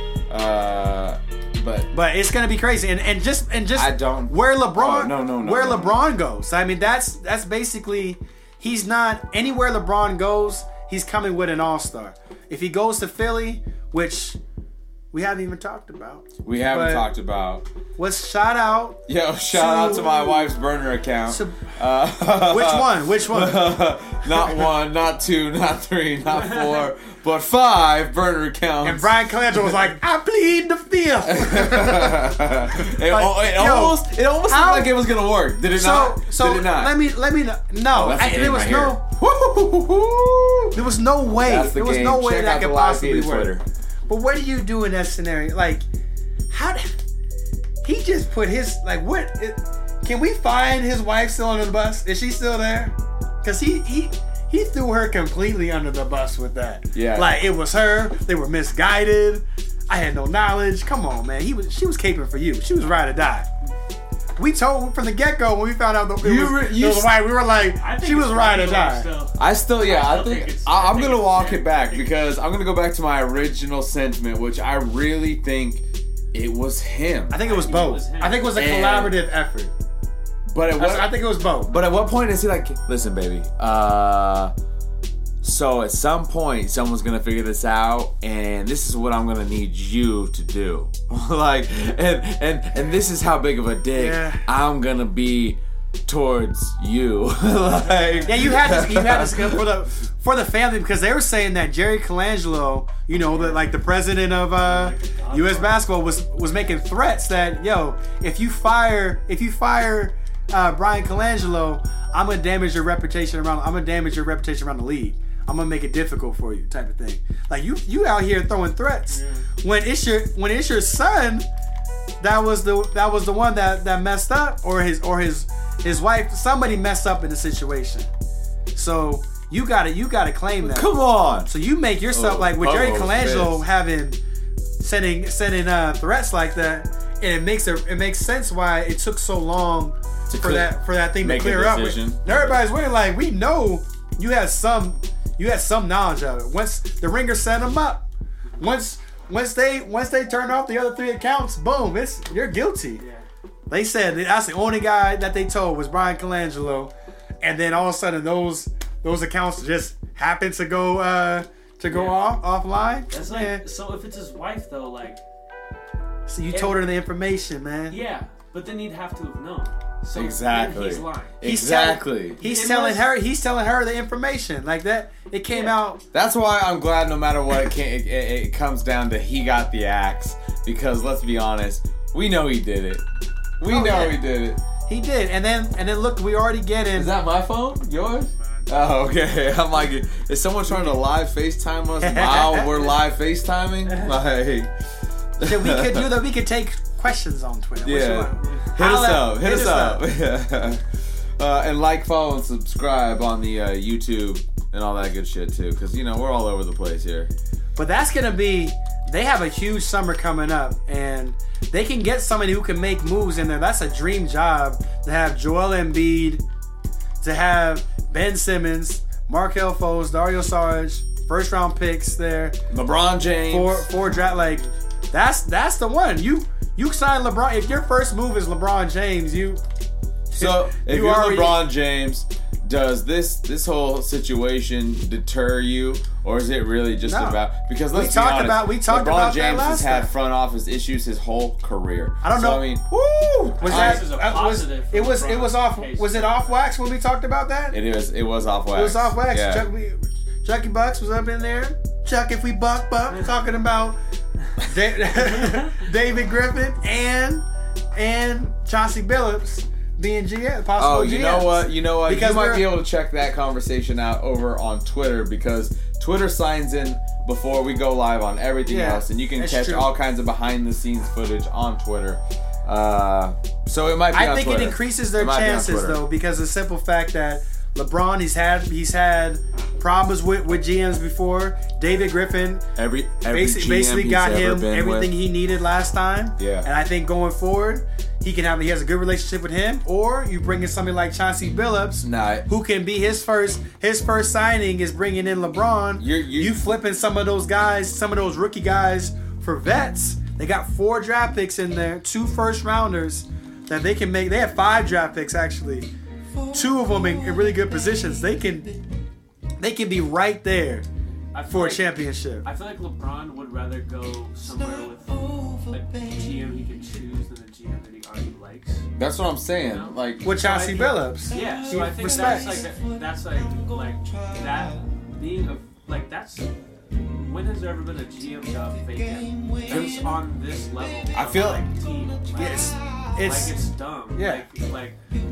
Uh, but But it's gonna be crazy, and and just and just I don't- where LeBron Oh, no, no, no, where no, no. LeBron goes. I mean that's that's basically he's not anywhere LeBron goes. He's coming with an all star. If he goes to Philly, which we haven't even talked about, we haven't But- talked about. was shout out Yo, shout out to my So- wife's burner account. so- Uh, which one? Which one? not one, not two, not three, not four, but five burner accounts. And Brian Colangelo was like, I plead the fifth. it, Like, al- it yo, almost, it almost how- looked like it was gonna work. Did it So not? so Did it not? Oh, let me let me kn- no. that's the I- game there was right no Woo-hoo-hoo-hoo-hoo. there was no way That's the there was game. no way Check out that the could live possibly feed at work. Twitter. But what do you do in that scenario? Like, how did he just put his like? What i- can we find his wife still on the bus? Is she still there? Cause he he He threw her completely under the bus with that. Yeah. Like it was her. They were misguided. I had no knowledge. Come on, man. He was. She was caping for you. She was ride or die. We told from the get go when we found out the, it You was, re- it you was s- white. We were like, I think she was it's ride or probably die. still- I still, yeah, I I, still think, think it's- I, I I'm think gonna it's walk fair. it back because I'm gonna go back to my original sentiment, which I really think it was him. I think it was I think it both. was him. I think it was a And- collaborative effort. But it was, I, I think it was both. But at what point is he like, listen, baby, uh, so at some point someone's gonna figure this out, and this is what I'm gonna need you to do. like, and and and this is how big of a dick Yeah. I'm gonna be towards you. like, Yeah, you had this. You had this for the for the family because they were saying that Jerry Colangelo, you know, the, like the president of uh, U.S. basketball, was was making threats that yo, if you fire if you fire uh, Brian Colangelo, I'm gonna damage your reputation around. I'm gonna damage your reputation around the league. I'm gonna make it difficult for you, type of thing. Like you you out here throwing threats when it's your when it's your son that was the that was the one that that messed up or his or his his wife somebody messed up in the situation so you gotta you gotta claim that Come on. so you make yourself Oh, like with jerry Pablo's colangelo pissed. having sending sending uh threats like that and it makes a, it makes sense why it took so long To for clear- that for that thing make to a clear up decision. And everybody's waiting like we know you had some you had some knowledge of it once the ringer set them up once once they once they turn off the other three accounts boom it's you're guilty Yeah. they said that that's the only guy that they told was Brian Colangelo, and then all of a sudden those those accounts just happened to go uh to go Yeah. off offline. That's like man. so. If it's his wife, though, like so you told her the information, man. yeah, but then he'd have to have known. So Exactly. He's lying. He's telling- Exactly. he's It telling was- her he's telling her the information like that. It came Yeah. out. That's why I'm glad no matter what it, can, it, it, it comes down to he got the axe because let's be honest, we know he did it. We Oh, know yeah. he did it. He did, and then and then look, we already getting. Is that my phone? Yours? Oh, okay. I'm like, is someone trying to live FaceTime us while we're live FaceTiming? Like, that we could do that. We could take questions on Twitter. What you Yeah. want? Hit us Holla- up. Hit, us up. uh, and like, follow, and subscribe on the uh, YouTube and all that good shit too, because you know we're all over the place here. But that's gonna be they have a huge summer coming up and they can get somebody who can make moves in there. That's a dream job to have Joel Embiid, to have Ben Simmons, Markel Foles, Dario Sarge, first round picks there, LeBron James. four four draft like that's that's the one. You you sign LeBron if your first move is LeBron James, you So if You you are already- LeBron James, does this this whole situation deter you, or is it really just No. about because let's be talked honest, about- we talked LeBron about that James has last had time. front office issues his whole career. I don't So, know. I mean, Woo! Was I- that This is a uh, was- positive it was it LeBron was off case. was it off wax when we talked about that? it is it was off wax. It was off wax. Yeah. Chuck, we, Chucky Bucks was up in there. Chuck, if we buck buck, talking about Da- David Griffin and and Chauncey Billups being GM, possible Oh, you GMs. know what? You know what? Because you might we're- be able to check that conversation out over on Twitter because Twitter signs in before we go live on everything Yeah, else, and you can that's catch true. all kinds of behind the scenes footage on Twitter. Uh, so it might be. I on think it Twitter. increases their might be on chances Twitter. though because the simple fact that LeBron he's had he's had problems with with GMs before. David Griffin Every, every basically, GM basically he's got ever him been everything with. he needed last time. Yeah. And I think going forward, he can have he has a good relationship with him, or you bring in somebody like Chauncey Billups, Nah. who can be his first his first signing is bringing in LeBron. You're- you- flipping some of those guys, some of those rookie guys for vets. They got four draft picks in there, two first rounders that they can make. They have five draft picks actually, two of them in, in really good positions. They can they can be right there I feel for a like- championship. I feel like LeBron would rather go somewhere with a GM he can choose than a GM that he already likes. That's what I'm saying. No. Like, with Chauncey So I Billups. Yeah, so I think Respect. that's like a- that's like like that being a like that's when has there ever been a GM job vacant that's on this level? I feel- of, like team. Like, Yes, like it's it's dumb. yeah. Like, like